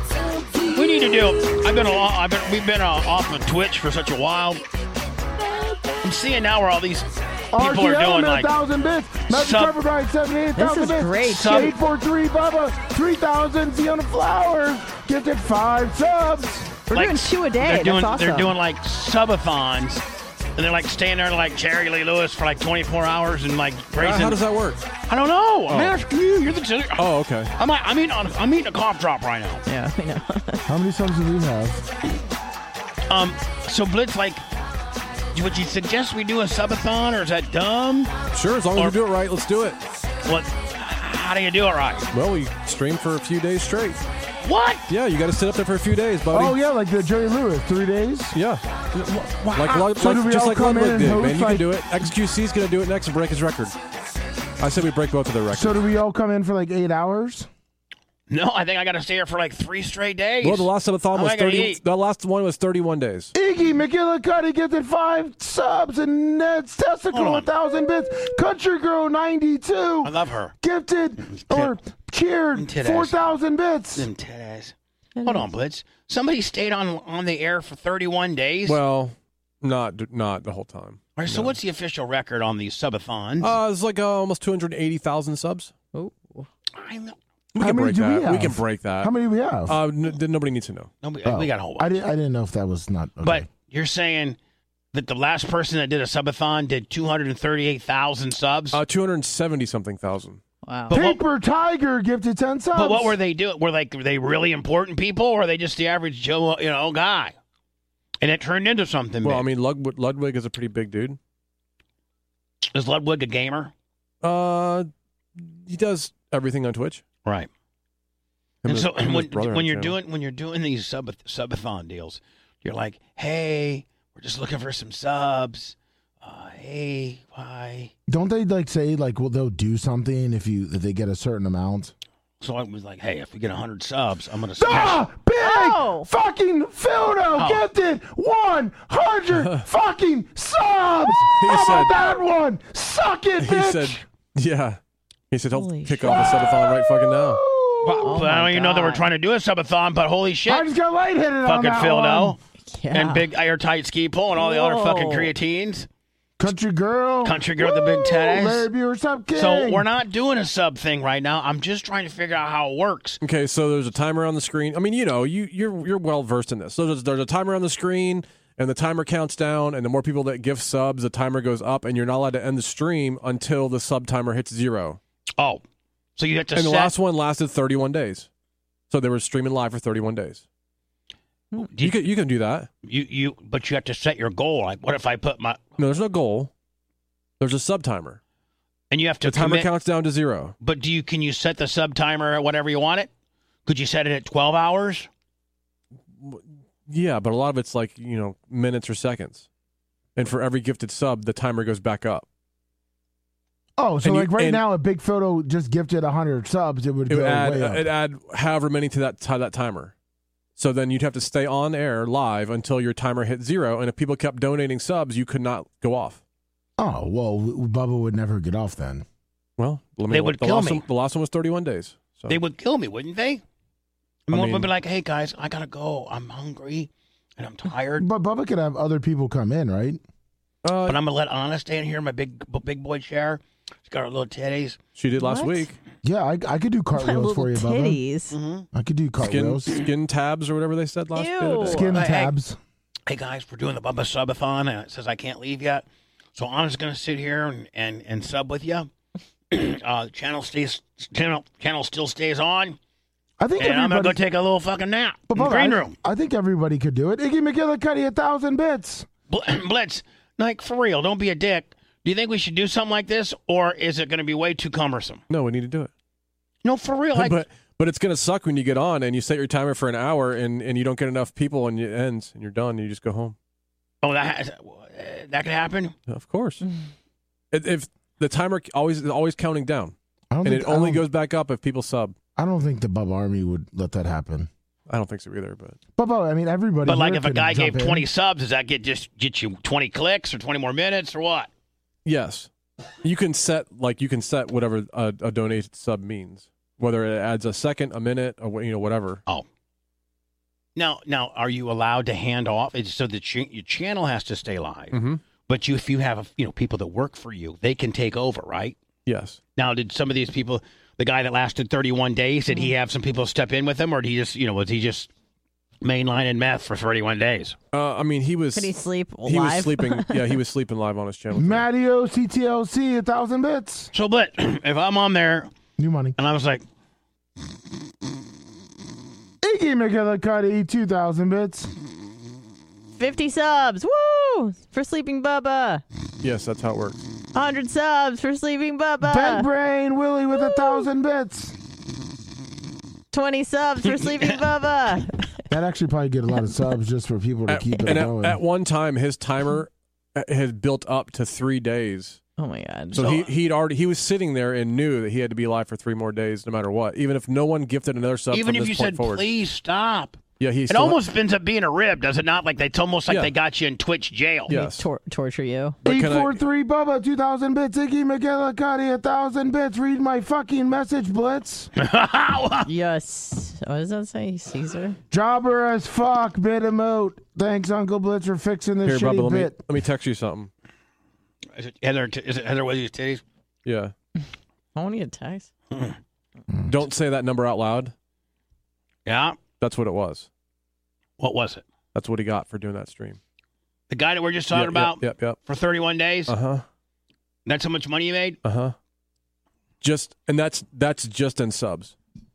We need to do. I've been. A, I've been. We've been uh, off of Twitch for such a while. I'm seeing now where all these people are RC doing Element, like. 1,000 bits. Magic Sub- Carpet Ride, 78,000 This bits. is great. Sub- 843 Bubba, 3,000. Fiona Flowers gifted five subs. We're doing two a day. They're That's doing, They're awesome. doing like subathons, and they're like staying there like Jerry Lee Lewis for like 24 hours and like Uh, raising. how does that work? I don't Oh. know. I'm asking you. You're the. Oh, okay. I'm like, I'm eating. on- I'm eating a cough drop right now. Yeah, I know. How many subs do we have? Um. So Blitz, like, would you suggest we do a subathon, or is that dumb? Sure, as long as Or- we do it right, let's do it. What? How do you do it right? Well, we stream for a few days straight. What? Yeah, you got to sit up there for a few days, buddy. Oh yeah, like the Jerry Lewis, three days. Yeah. Like, like, So do like we just all like come in Ludwig and did, host, man. You like- can do it. XQC's going to do it next and break his record. I said we break both of their records. So do we all come in for like eight hours? No, I think I got to stay here for like three straight days. well, the last subathon I'm was not gonna 30. eat. The last one was 31 days. Iggy McGillicuddy gets it five subs and Ned's Hold testicle a on. thousand bits. Country girl ninety two I love her. gifted or cheered Tit ass. four thousand bits. Them tit ass. Hold on, Blitz. Somebody stayed on on the air for 31 days. Well, not not the whole time. All right, so what's the official record on these subathons? Uh, it's like uh, almost 280,000 subs. Oh. I'm, We How can many break do we that. have? can break that. How many do we have? Uh, n- th- nobody needs to know. no, we, Oh. we got a whole I bunch. didn't. I didn't know if that was not. Okay. But you're saying that the last person that did a subathon did 238,000 subs. Uh, 270 something thousand. Wow. But what- Paper Tiger gifted ten subs. but what were they doing? Were like were they really important people, or are they just the average Joe, you know, guy? And it turned into something. Well, I big. mean, Ludwig, Ludwig is a pretty big dude. is Ludwig a gamer? Uh, he does everything on Twitch. Right. Him And his- so him and his when, brother when have a you're channel. doing when you're doing these sub subathon deals, you're like, hey, we're just looking for some subs. Uh, hey, why? Don't they like say like well they'll do something if you if they get a certain amount? So I was like, hey, if we get hundred subs, I'm gonna. Ah, big Oh. fucking Fudo Oh. gifted one hundred fucking subs. He How said- about that one? Suck it, he bitch. said, "Yeah." He said he'll Holy kick off a subathon right fucking now. But, Oh but I don't my even know that we're God. trying to do a subathon, but holy shit, I just got light headed on fucking that Phil one. No Yeah. and Big Airtight Ski Pole and all the other Whoa. fucking creatines. Country girl, Country Girl, the big Woo, titties. Larry Buer, Oh, sub king. So we're not doing a sub thing right now. I'm just trying to figure out how it works. Okay, so there's a timer on the screen. I mean, you know, you you're you're well versed in this. So there's, there's a timer on the screen, and the timer counts down, and the more people that give subs, the timer goes up, and you're not allowed to end the stream until the sub timer hits zero. Oh, so you have to and the set. last one lasted 31 days, so they were streaming live for 31 days. do you you, can you can do that. you you but you have to set your goal. Like, what if I put my No, there's no goal. There's a sub timer. and you have to The timer commit- counts down to zero. But do you can you set the sub timer at whatever you want it? Could you set it at twelve hours? Yeah, but a lot of it's like, you know, minutes or seconds. And for every gifted sub, the timer goes back up. oh, so and you- like right and- now, if Big Photo just gifted hundred subs, it would It go would add way up. it add however many to that to that timer. So then you'd have to stay on air live until your timer hit zero. And if people kept donating subs, you could not go off. oh well, Bubba would never get off then. Well, let me They would the kill last me. One, the last one was 31 days. So They would kill me, wouldn't they? I mean, I I would mean- be like, "Hey guys, I gotta go. I'm hungry and I'm tired, But Bubba could have other people come in, right? uh, but I'm gonna let Anna stay in here. My big big boy chair. She's got her little titties. she did last What? week. Yeah, I, I could do My cartwheels little for you, Bubba. Mm-hmm. titties. I could do Skin, cartwheels, skin, skin tabs or whatever they said last the other day. Ew. Hey, hey. tabs. Hey guys, we're doing the Bubba Subathon, and it says I can't leave yet. So Anna's gonna sit here and and, and sub with you. uh, channel stays channel channel still stays on, I think and I'm gonna go everybody. take a little fucking nap but in the Bubba, green I- room. I, think everybody could do it. Iggy McGillicuddy, a thousand bits. Bl- Blitz, like for real, don't be a dick. Do you think we should do something like this, or is it going to be way too cumbersome? No, we need to do it. No, for real. I, but but it's gonna suck when you get on and you set your timer for an hour and, and you don't get enough people and it ends and you're done and you just go home. oh, that has, uh, that could happen. Of course, if, if the timer always is always counting down I don't and think, it only I don't, goes back up if people sub. I don't think the Bubba Army would let that happen. I don't think so either, but Bubba, I mean everybody. But like, here if a could guy jump gave in. twenty subs, does that get just get you twenty clicks or twenty more minutes or what? yes, you can set like you can set whatever a, a donated sub means, whether it adds a second, a minute, or wh- you know whatever. Oh, now now, are you allowed to hand off? It's so that you, your channel has to stay live, Mm-hmm. but you if you have you know people that work for you, they can take over, right? Yes, Now, did some of these people, Mm-hmm. the guy that lasted 31 days, did he have some people step in with him, or did he just, you know, was he just mainline and meth for 31 days. Uh, I mean, he was Could he sleep alive? he was sleeping. Yeah, he was sleeping live on his channel. Matty O CTLC, a thousand bits. So, but if I'm on there New money. and I was like, Iggy McGillicuddy, two thousand bits. 50 subs. Woo! For Sleeping Bubba. Yes, that's how it works. 100 subs for Sleeping Bed Bubba. Brain Willie with a thousand bits. 20 subs for Sleeping Bubba. That actually probably get a lot of subs just for people to At, keep it and at, going. at one time, his timer uh, had built up to three days. Oh my god. So he he'd already he was sitting there and knew that he had to be live for three more days, no matter what. Even if no one gifted another sub, even from this if you point said, forward. please stop. yeah, he It still- almost ends up being a rib, does it not? Like they, it's almost like Yeah. they got you in Twitch jail. yes. Tor- torture you. But Eight can I- four three Bubba, two thousand bits. Iggy McGillicuddy, a thousand bits. Read my fucking message, Blitz. Yes. What does that say? Caesar? Jobber as fuck, bit emote. Thanks, Uncle Blitz, for fixing Here, this shitty Bubba, let me, bit. let me text you something. Is it Heather? T- is it Heather Wesley's titties? Yeah. I want to get text. Don't say that number out loud. Yeah. That's what it was. What was it? That's what he got for doing that stream. The guy that we are just talking Yep, about Yep, yep. for 31 days. yep. Uh huh. That's how much money you made. Uh huh. Just and that's that's just in subs,